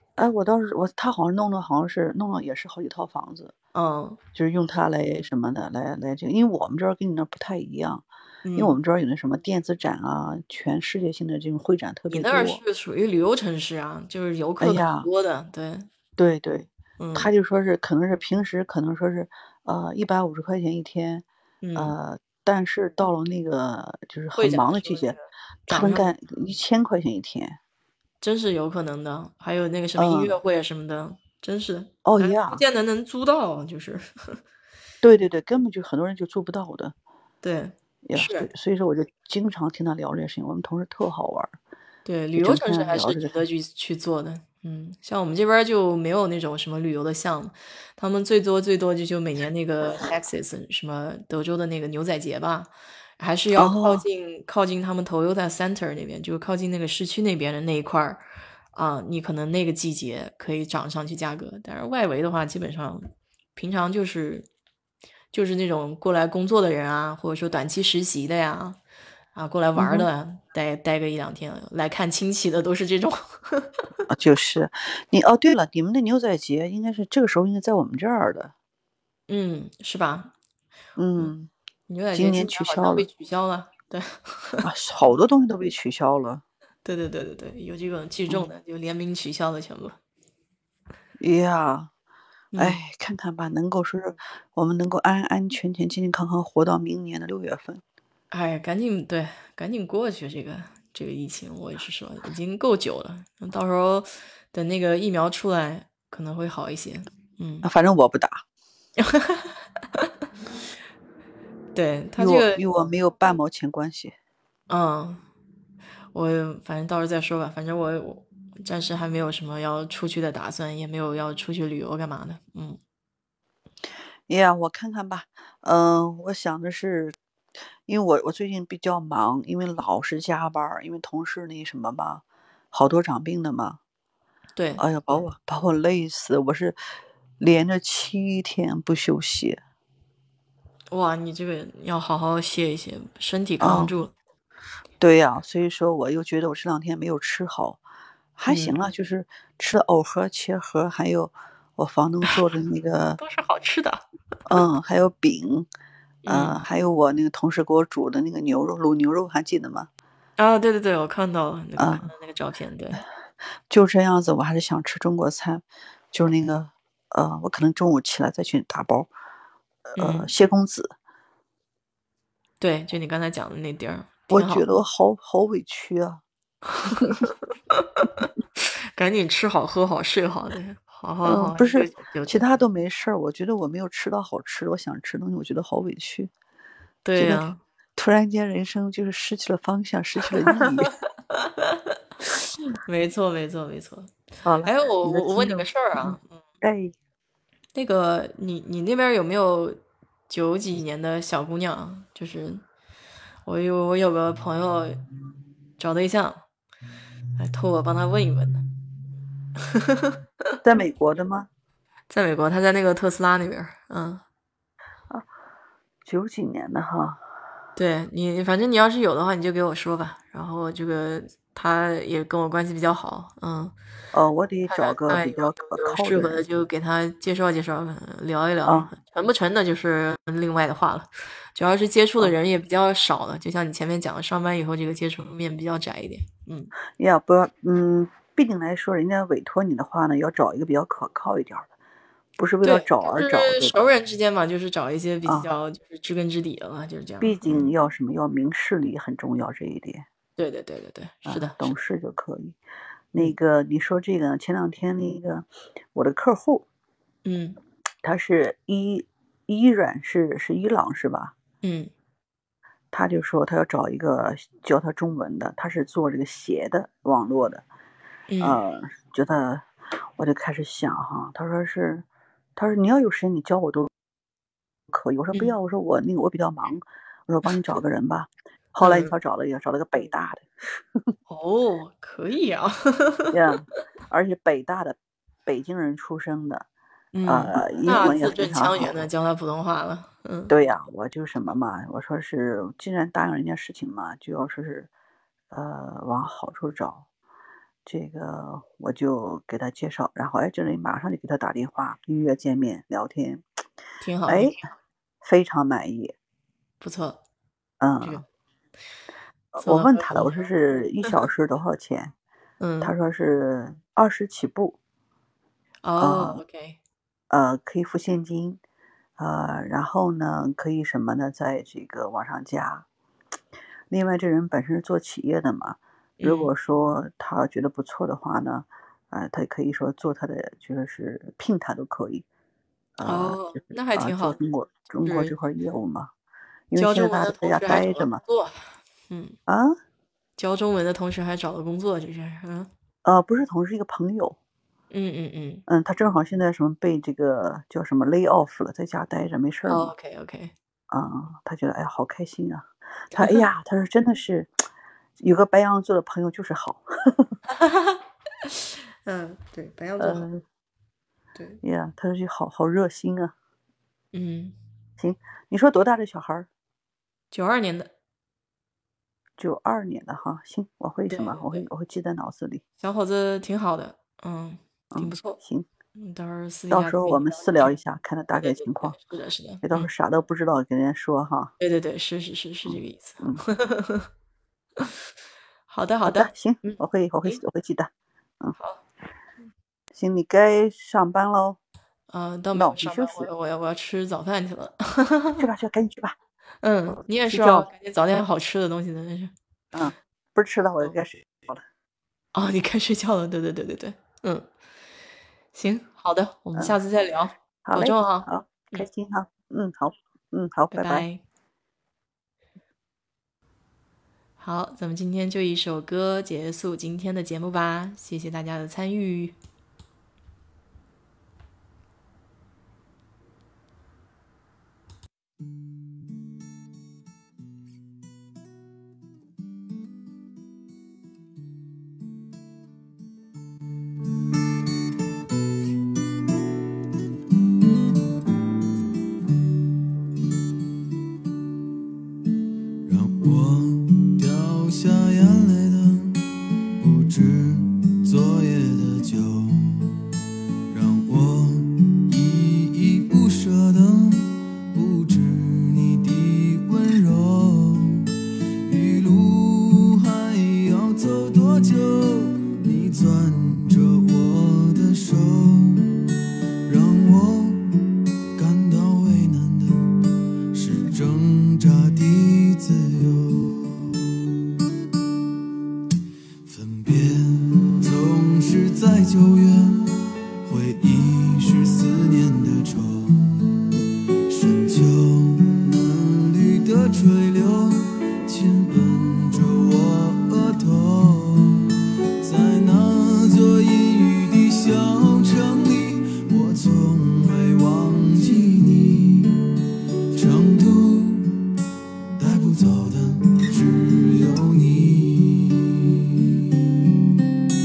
哎，我倒是我他好像弄了，好像是弄了也是好几套房子，嗯就是用它来什么的，来来这个，因为我们这儿跟你那儿不太一样，因为嗯，我们这儿有那什么电子展啊，全世界性的这种会展特你别那儿多。是属于旅游城市啊，就是游哎客呀很多的，对，对对，嗯他就说是可能是平时可能说是呃一百五十块钱一天，嗯，呃，但是到了那个就是会很展忙的的时季候那节，个他涨能上去干一千块钱一天。真是有可能的，还有那个什么音嗯，乐会啊什么的，真是，哦但是不呀，见得能租到，啊就是 对对对，根本就很多人就做不到的对，呀。所以是所以说，我就经常听他聊这些事情，我们同事特好玩儿，对，旅就游整城市天还聊是这值个。得去去做的，嗯，像我们这边儿就没有那种什么旅游的项目，他们最多最多就就每年那 个 Texas 什么德州的那个牛仔节吧，还是要靠哦，近靠近他们 Toyota Center 那边，就是靠近那个市区那边的那一块儿啊，你可能那个季节可以涨上去价格，但是外围的话，基本上平常就是就是那种过来工作的人啊，或者说短期实习的呀，啊，过来玩儿嗯哼。的，待待个一两天，来看亲戚的都是这种。 啊，就是你哦。对了，你们的牛仔节应该是这个时候应该在我们这儿的，嗯，是吧？嗯，嗯，牛仔节今今年年取好像消被了取消了。对， 啊，好多东西都被取消了。对对对对对，有这种聚众嗯，的，就联名取消了全部。 呀，嗯，哎，看看吧，能够说是我们能够安安全全、健健康康活到明年的六月份。哎呀，赶紧对，赶紧过去这个这个疫情，我也是说已经够久了，嗯到时候等那个疫苗出来可能会好一些。嗯，啊，反正我不打，对，与他这我个，与我没有半毛钱关系。嗯，我反正到时候再说吧，反正我我暂时还没有什么要出去的打算，也没有要出去旅游干嘛的。嗯呀，我看看吧。嗯，我想的是，因为我我最近比较忙，因为老是加班儿，因为同事那什么嘛，好多长病的嘛。对，哎呀，把我把我累死！我是连着七天不休息哇，你这个要好好歇一歇，身体扛不啊。住。对呀，所以说我又觉得我这两天没有吃好，还行嗯，了，就是吃了藕盒、茄盒，还有我房东做的那个，都是好吃的。嗯，还有饼，呃，嗯还有我那个同事给我煮的那个牛肉，卤牛肉还记得吗？啊，对对对，我看到了那个啊、看到那个照片，对，就这样子，我还是想吃中国餐，就是那个，呃，我可能中午起来再去打包，呃，嗯，蟹公子，对，就你刚才讲的那地儿，我挺觉好，得我好好委屈啊。赶紧吃好喝好睡好，对，好好嗯，好好不休是，息休其息。他都没事儿，我觉得我没有吃到好吃的，我想吃的东西，我觉得好委屈。对啊呀、突然间人生就是失去了方向，失去了意义。 没错没错没错。好了，哎，我你的我我问你听个众事儿啊，哎，那个你你那边儿有没有九几年的小姑娘啊？就是我有我有个朋友找对象，还托我帮他问一问呢。在美国的吗？在美国，他在那个特斯拉那边儿，嗯，九几年的哈，对你，反正你要是有的话，你就给我说吧。然后这个他也跟我关系比较好，嗯，哦，我得看找看个看比有较可有靠适合的的人。哎就给他介绍介绍，聊一聊，啊成不成的就是另外的话了。主要是接触的啊人也比较少了，就像你前面讲的，上班以后这个接触面比较窄一点。嗯，呀，不要，嗯，毕竟来说，人家委托你的话呢，要找一个比较可靠一点儿的，不是为了对，找就而找，是对熟吧？人之间嘛，就是找一些比啊较就是知根知底的嘛，就是这样。毕嗯，竟要什么，要明事理很重要这一点对对对对对，是啊，的，是懂的，事就可以。那嗯个你说这个，前两天那个我的客户，嗯他是伊伊软是是伊朗是吧？嗯他就说他要找一个教他中文的，他是做这个鞋的网络的，嗯呃，觉得我就开始想哈，他说是，他说你要有时间你教我都可以，我说不嗯要，我说我那个我比较忙，我说我帮你找个人吧。后来一嗯，瞧找了一个找了个北大的，哦，可以啊， 呃呀，而且北大的北京人出生的，嗯，呃，英那文也字非正常腔圆的好。教他普通话了。嗯对呀，我就什么嘛，我说是，既然答应人家事情嘛，就要说是，呃，往好处找。这个我就给他介绍，然后哎，这人马上就给他打电话预约见面聊天，挺好哎，的，非常满意。不错，这嗯，个呃做我到问合他了，理。我说是一小时多少钱？他嗯，说是二十起步，哦呃，OK，呃，可以付现金，呃，然后呢，可以什么呢，在这个往上加。另外，这人本身是做企业的嘛，如嗯果说他觉得不错的话呢，呃，他可以说做他的，就是聘他都可以，呃，哦，就是那还啊，挺做好的，中国就中国是这块业务嘛，因为教现中在大文的家都在同家时还找待着了工嘛，作。嗯，啊，教中文的同时还找了工作，这是。嗯呃，不是同事，一个朋友，嗯嗯嗯。嗯，他正好现在什么被这个叫什么 lay off 了，在家待着没事儿哦嘛， ，OK OK，啊，他觉得哎呀好开心啊，他哎呀，他说真的是有个白羊座的朋友就是好，嗯，对，白羊座好，嗯、对，呃、呀，他说就好好热心啊。嗯，行，你说多大这小孩儿？九二年的，九二年的哈，行，我会对什么？对我会对，我会记在脑子里。小伙子挺好的，嗯，挺嗯，不错，行，嗯，到时候私底到下时再候跟我你们聊私聊聊这一个，下，看他大对概对对情对，况，是的，是的，别到时候嗯，啥都不知道跟人家说哈。对对对，是是是是这个意思，嗯， 好的好好的，的，行，嗯，我会我会行，我会记得。嗯，好，行，你该上班喽。嗯，倒没有那你上休班，我息，要我要我要吃早饭去了， 去吧去吧，赶紧去吧，嗯，你也是睡哦，觉。赶紧找点好吃的东西，真的是，嗯，不是吃了我就嗯，该睡觉了。哦，你该睡觉了，对对对对对，嗯，行，好的，我们嗯，下次再聊，好保嘞，重哈，好，开嗯，心哈。嗯，好，嗯，好，拜拜拜。拜。好，咱们今天就一首歌结束今天的节目吧，谢谢大家的参与。让我掉下眼泪的不止昨夜的酒，让我依依不舍的不止你的温柔。余路还要走多久？你攥着我的手，让我感到为难的。是挣扎的自由。分别总是在九月，回忆是思念的愁，深秋嫩绿的春